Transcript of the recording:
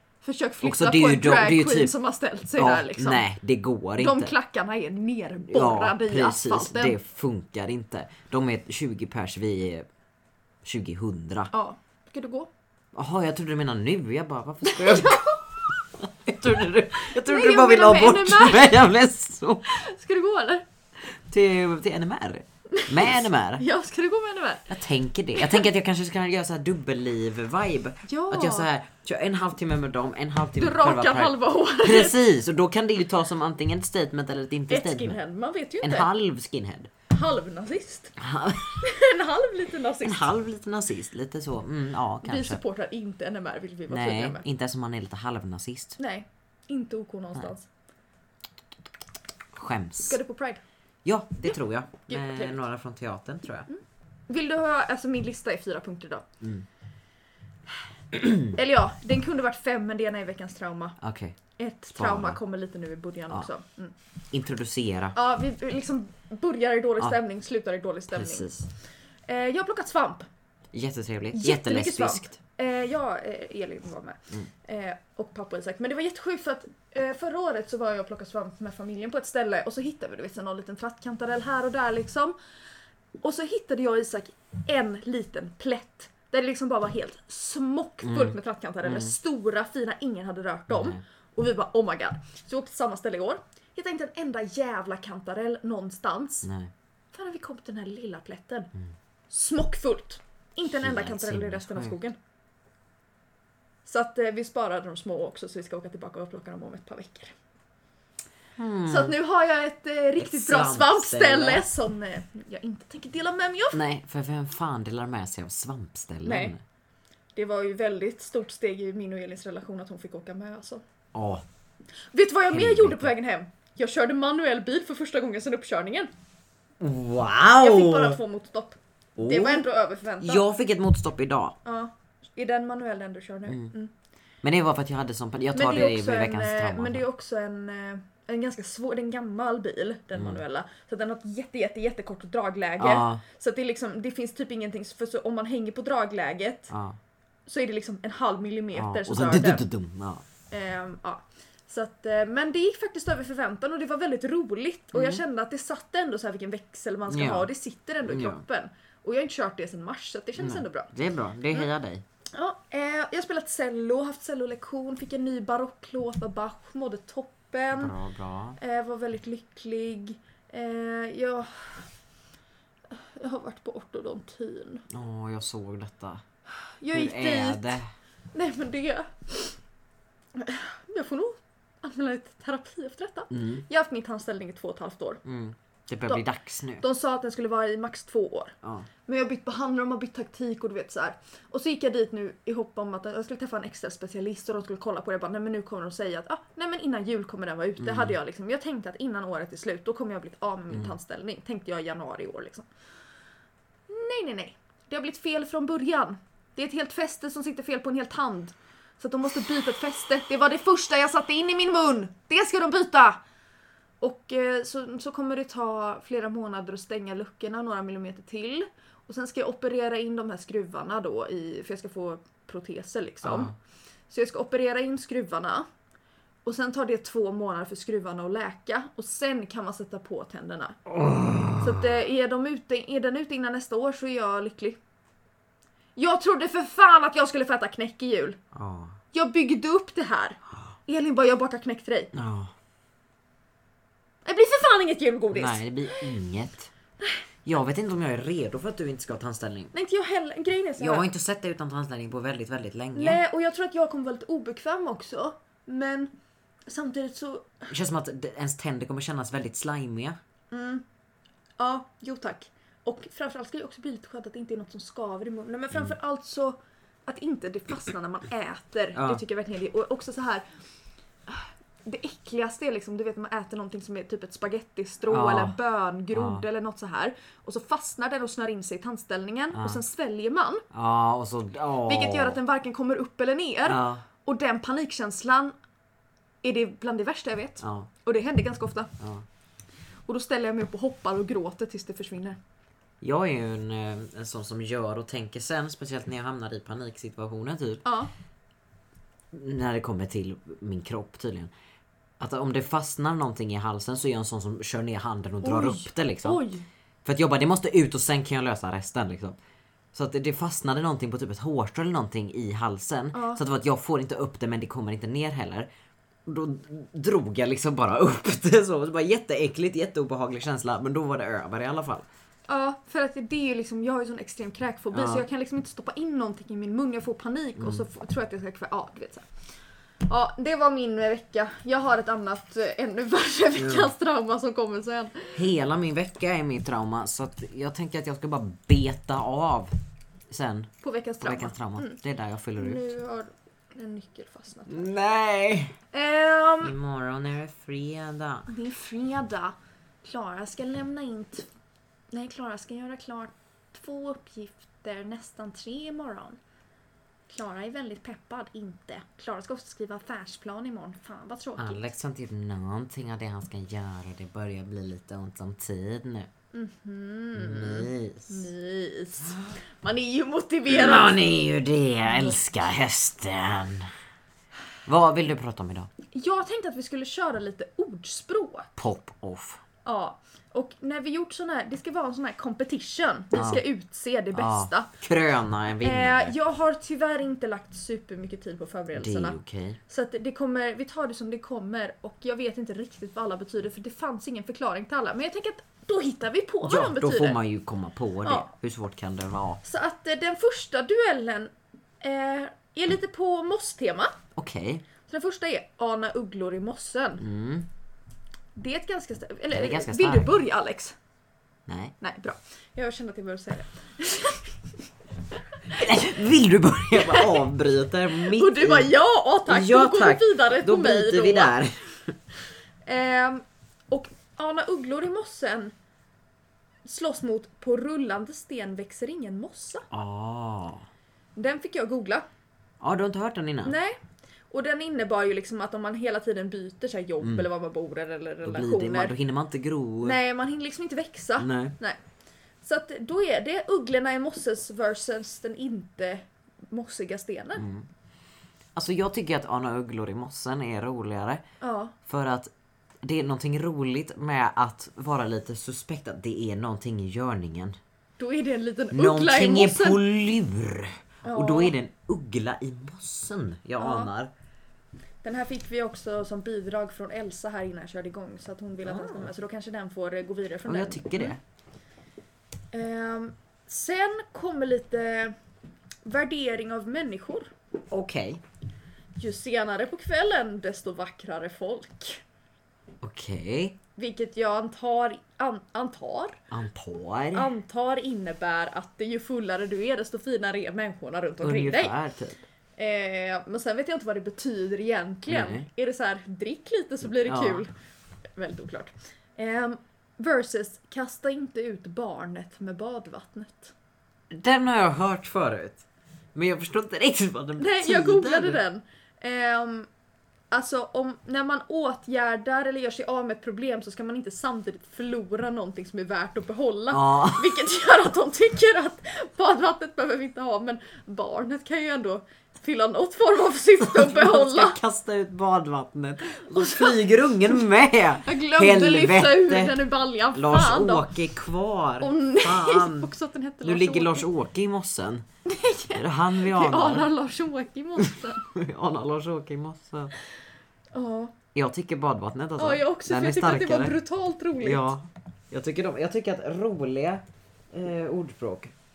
Försök Också, flytta det är på ju en de- det är ju dragqueen typ- som har ställt sig Ja, där liksom. nej, det går inte. De klackarna är nerborrade i asfalten. Det funkar inte. De är 20 pers, vi är 2000. Jaha, Ja. Ska du gå? jag trodde du menade nu. Jag bara, varför ska jag... jag trodde du, jag trodde Nej, du jag bara ville ha menar med bort NMR. mig. Jag blev så... Ska du gå eller? Till, till NMR. Med NMR. Ja, ska du gå med henne med? Jag tänker det. Jag tänker att jag kanske ska göra så här dubbelliv-vibe. Ja. Att jag så här, kör en halvtimme med dem, en halvtimme Du med själva rakar Pride. halva håret. Precis, och då kan det ju ta som antingen ett statement eller ett inte Ett statement. skinhead, man vet ju En inte. halv skinhead. Halvnazist. Ha- en halv liten nazist. En halv lite nazist, lite så. Mm, ja, vi kanske. supportar inte NMR vill vi vara tydliga Nej, med. inte som man är lite halvnazist. Nej, inte OK någonstans. Skäms. Ska du på Pride? Ja, det tror jag. Gud, vad Med trevligt. Mm. några från teatern tror jag. Vill du ha, alltså min lista är fyra punkter idag. Eller ja, den kunde varit fem men det ena är veckans trauma. Okej. Ett Spara. trauma kommer lite nu i början Ja. också. Mm. Introducera. Ja, vi vi liksom börjar i dålig Ja. stämning, slutar i dålig stämning. Precis. Eh, jag har plockat svamp. Jättetrevligt. Jättemycket Jättelesbiskt. Eh, ja, eh, Elin var med. Mm. Eh, och pappa och Isak. Men det var jättesjukt för att eh, förra året så var jag och plockade svamp med familjen på ett ställe och så hittade vi du vet, så någon liten trattkantarell här och där liksom. Och så hittade jag och Isak en liten plätt. Där det liksom bara var helt smockfullt Mm. med trattkantareller. Mm. Stora, fina, ingen hade rört dem. Nej. Och vi bara oh my god. Så vi åkte till samma ställe igår. Hittade inte en enda jävla kantarell någonstans. Nej. Förrän vi kom till den här lilla plätten. Smockfullt! Inte en enda Helt kantarell i resten av sinnessjukt. skogen. Så att eh, vi sparade de små också så vi ska åka tillbaka och plocka dem om ett par veckor. Så att nu har jag Hmm. ett eh, riktigt Ett bra svampställe. svampställe som eh, jag inte tänker dela med mig av. Nej, för vem fan delar med sig av svampställen? Nej. Det var ju väldigt stort steg i min och Elins relation att hon fick åka med alltså. Åh, Vet du vad jag mer Helvete. gjorde på vägen hem? Jag körde manuell bil för första gången sedan uppkörningen. wow! Jag fick bara två motstopp. Det Oh. var ändå över förväntan. Ja. Jag fick ett motstopp idag. Är den manuell den du kör nu? Mm. Men det var för att jag hade sån panik. Jag tar Men det, det, är i också en, veckans eh, trauma. men det är också en, eh, en ganska svår, det är en gammal bil, den manuella. Så att den har ett jätte, jätte, jättekort dragläge. Mm. Ja. Så att det, är liksom, det finns typ ingenting, för så, om man hänger på dragläget Ja, så är det liksom en halv millimeter ja. så Och dör sen den. du-du-du-dum. Ja. Ehm, ja. Så att, eh, men det gick faktiskt över förväntan och det var väldigt roligt. Och jag kände att det satt ändå så här vilken växel man ska Mm. Ja. ha och det sitter ändå i Ja. kroppen. Och jag har inte kört det sedan mars så att det kändes ändå bra. Det är bra, det Mm. hejar dig. Ja, eh, jag har spelat cello, haft cellolektion, fick en ny barocklåt av Bach, mådde toppen, Bra, bra. eh, var väldigt lycklig. Eh, jag, jag har varit på ortodontin. Åh, jag såg detta. Jag Hur gick är dit. det? Nej men det... Jag får nog anmäla ett terapi efter detta. Mm, Jag har haft min tandställning i två och ett halvt år. mm. Det börjar Då- bli dags nu. De sa att den skulle vara i max två år. Ja. Men jag har bytt behandlare, de har bytt taktik och du vet så här. Och så gick jag dit nu i hopp om att jag skulle träffa en extra specialist och de skulle kolla på det. Jag bara, nej men nu kommer de säga att ah, nej men innan jul kommer den vara ute. Hade jag, liksom, jag tänkte att innan året är slut då kommer jag blivit av med min tandställning. Tänkte jag i januari i år liksom. Nej nej nej. Det har blivit fel från början. Det är ett helt fäste som sitter fel på en hel tand. Så att de måste byta ett fäste. Det var det första jag satte in i min mun. Det ska de byta! Och eh, så, så kommer det ta flera månader att stänga luckorna några millimeter till. Och sen ska jag operera in de här skruvarna då, i, för jag ska få proteser liksom. Ja. Så jag ska operera in skruvarna. Och sen tar det två månader för skruvarna att läka och sen kan man sätta på tänderna. Så att, eh, är, de ute, är den ute innan nästa år så är jag lycklig. Jag trodde för fan att jag skulle få äta knäck i jul. Ja. Jag byggde upp det här. Elin bara, jag bakar knäck till dig. Ja. Det blir för fan inget julgodis! Nej, det blir inget. Jag vet inte om jag är redo för att du inte ska ha tandställning. Nej inte jag heller. Grejen är så Jag här. har inte sett dig utan tandställning på väldigt, väldigt länge. Nej och jag tror att jag kommer vara lite obekväm också. Men samtidigt så, Det känns som att d- ens tänder kommer kännas väldigt slimiga. ja, jo tack. Och framförallt ska jag också bli lite skönt att det inte är något som skaver i munnen. Mm. Men framförallt så att inte det fastnar när man äter. Ja. Det tycker jag verkligen det är. Och också så här. Det äckligaste är liksom, du vet man äter någonting som är typ ett spagettistrå Ja. eller böngrodd Ja. eller något så här. Och så fastnar den och snör in sig i tandställningen Ja. och sen sväljer man. Ja, och så... åh. Vilket gör att den varken kommer upp eller ner. Ja, Och den panikkänslan är det bland det värsta jag vet. ja, Och det händer ganska ofta. ja. Och då ställer jag mig upp och hoppar och gråter tills det försvinner. Jag är ju en, eh, en sån som gör och tänker sen, speciellt när jag hamnar i paniksituationer typ. Ja. När det kommer till min kropp tydligen. Att om det fastnar någonting i halsen så är jag en sån som kör ner handen och drar Oj. upp det liksom. Oj! För att jag bara, det måste ut och sen kan jag lösa resten liksom. Så att det- det fastnade någonting på typ ett hårstrå eller någonting i halsen. Ja. Så att det var att jag får inte upp det men det kommer inte ner heller. Och Då drog jag liksom bara upp det så. Det var jätteäckligt, jätteobehaglig känsla. Men då var det över i alla fall. Ja, för att det är ju liksom, jag har ju sån extrem kräkfobi Ja. Mm. så jag kan liksom inte stoppa in någonting i min mun. Jag får panik och så f- tror jag att jag ska kväva. Ja, du vet så här. Ja, det var min eh, vecka. Jag har ett annat, eh, ännu värre veckans trauma som kommer sen. Hela min vecka är mitt trauma så att jag tänker att jag ska bara beta av sen På veckans på trauma. veckans trauma. Mm. Det är där jag fyller ut. Nu har en nyckel fastnat. Nej! Ehm, Imorgon är det fredag. Det är fredag. Klara ska lämna in... T- Nej, Klara ska göra klart två uppgifter, nästan tre imorgon. Klara är väldigt peppad, inte. Klara ska också skriva affärsplan imorgon. Fan Ah. vad tråkigt. Alex har inte gjort någonting av det han ska göra. Det börjar bli lite ont om tid nu. Mm-hmm. Nice. Nice. Man är ju motiverad. Man är ju det, jag älskar hästen. Vad vill du prata om idag? Jag tänkte att vi skulle köra lite ordspråk. Pop-off. Ja. Och när vi gjort sån här, det ska vara en sån här competition. Vi Ja. ska utse det Ja, bästa. kröna en vinnare. Eh, jag har tyvärr inte lagt supermycket tid på det är förberedelserna. okej. Så att det kommer, vi tar det som det kommer och jag vet inte riktigt vad alla betyder för det fanns ingen förklaring till alla. Men jag tänker att då hittar vi på vad Ja, de då betyder. får man ju komma på det. Ja. Hur svårt kan det vara? Så att eh, den första duellen eh, är lite på mosstema. Okej. Så den första är Ana ugglor i mossen. Det är ett ganska starkt... Eller Mm. Det är ganska vill du starkt. börja Alex? Nej. Nej, bra. Jag kände att jag behövde säga det. Vill du börja bara avbryta mitt Och du i- bara ja, åh, tack! Ja, då går tack. vi vidare Då på mig byter vi där. Ehm, och Ana ugglor i mossen slåss mot På rullande sten växer ingen mossa. Ah. Den fick jag googla. Ja, du har inte hört den innan? Nej. Och den innebar ju liksom att om man hela tiden byter så här jobb eller var man bor eller, eller Mm. Då, blir det, man, då relationer. hinner man inte gro. Nej, man hinner liksom inte växa. Nej. Så att då är det ugglorna i mosses versus den inte mossiga stenen. Mm. Alltså jag tycker att Ana Ugglor i mossen är roligare. Ja. För att det är någonting roligt med att vara lite suspekt att det är någonting i görningen. Då är det en liten uggla i Någonting är mossen. på lur. Och då Ja. är det en uggla i mossen jag Ja. anar. Den här fick vi också som bidrag från Elsa här innan jag körde igång så att hon vill att den ska med. Så då kanske den får eh, gå vidare från Och Ah. jag den. tycker det. Ehm, sen kommer lite värdering av människor. Okej. Ju senare på kvällen desto vackrare folk. Okej. Vilket jag antar, an, antar, Antar. antar innebär att det ju fullare du är desto finare är människorna runt omkring dig. Ungefär typ. Eh, men sen vet jag inte vad det betyder egentligen. Nej. Är det så här, drick lite så blir det Ja. kul? Väldigt oklart. Eh, versus, kasta inte ut barnet med badvattnet. Den har jag hört förut. Men jag förstår inte riktigt vad den Nej, jag betyder. googlade den. Eh, alltså, om, när man åtgärdar eller gör sig av med ett problem så ska man inte samtidigt förlora någonting som är värt att behålla. Ja. Vilket gör att de tycker att badvattnet behöver vi inte ha men barnet kan ju ändå fylla något form av syfte att Man behålla. ska kasta ut badvattnet. Och så flyger ungen med. Jag glömde lyfta ur den ur baljan. Fan då. Lars-Åke är kvar. Åh nej! Fan. Också att den hette Nu ligger Lars-Åke. Lars-Åke i mossen. Är det han vi Vi anar anar? Lars-Åke i morse. Vi anar Lars-Åke i mossen. Ja, Jag tycker badvattnet alltså. Ja, jag också. Den för är jag tyckte att det var starkare. brutalt roligt. Ja. Jag tycker, de, jag tycker att roliga eh, ordspråk.